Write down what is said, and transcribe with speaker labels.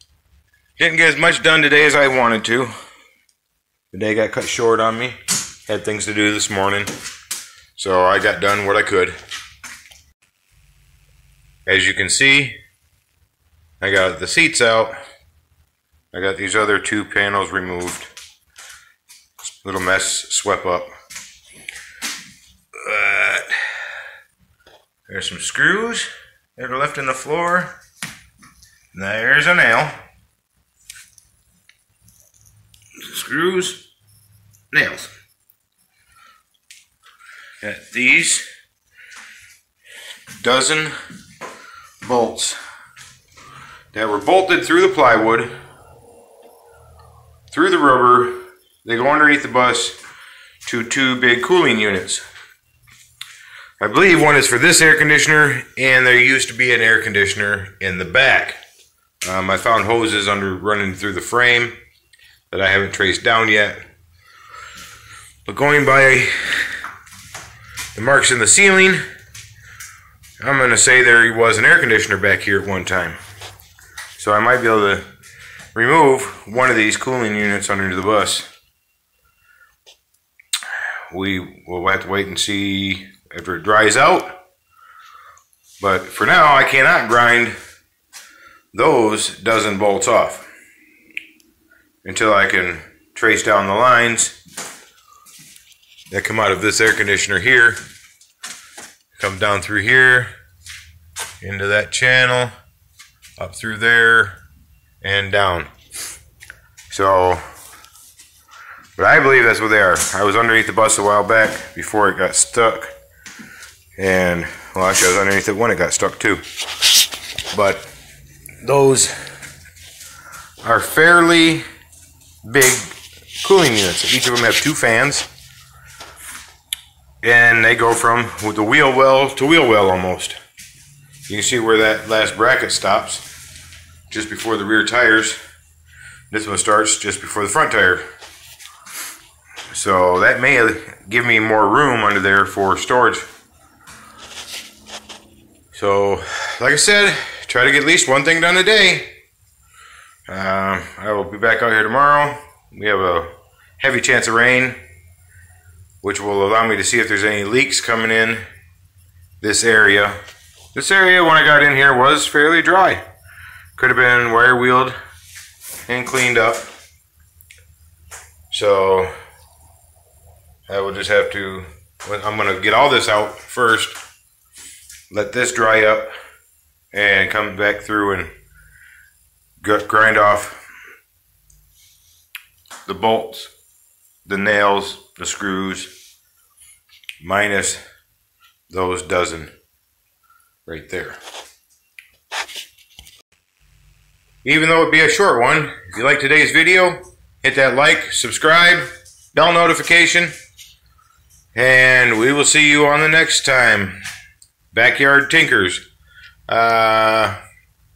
Speaker 1: Didn't get as much done today as I wanted to. The day got cut short on me. Had things to do this morning. So I got done what I could. As you can see, I got the seats out. I got these other two panels removed. Little mess swept up. But there's some screws that are left in the floor. There's a nail. Screws, nails. Got these dozen bolts that were bolted through the plywood, through the rubber. They go underneath the bus to two big cooling units. I believe one is for this air conditioner, and there used to be an air conditioner in the back. Um, I found hoses under running through the frame that I haven't traced down yet. But going by the marks in the ceiling, I'm going to say there was an air conditioner back here at one time. So I might be able to remove one of these cooling units under the bus. We will have to wait and see after it dries out. But for now, I cannot grind those dozen bolts off until I can trace down the lines that come out of this air conditioner here, come down through here, into that channel, up through there, and down. So, but I believe that's what they are. I was underneath the bus a while back before it got stuck. And, well, actually, I was underneath it when it got stuck too. But those are fairly big cooling units. Each of them have two fans. And they go from with the wheel well to wheel well almost. You can see where that last bracket stops just before the rear tires. This one starts just before the front tire. So that may give me more room under there for storage so, like I said, try to get at least one thing done a day. Um, I will be back out here tomorrow. We have a heavy chance of rain, which will allow me to see if there's any leaks coming in this area. This area, when I got in here, was fairly dry. Could have been wire wheeled and cleaned up. So, I will just have to, I'm going to get all this out first let this dry up and come back through and grind off the bolts, the nails, the screws, minus those dozen right there. Even though it be a short one, if you like today's video, hit that like, subscribe, bell notification, and we will see you on the next time. Backyard Tinkers. Uh,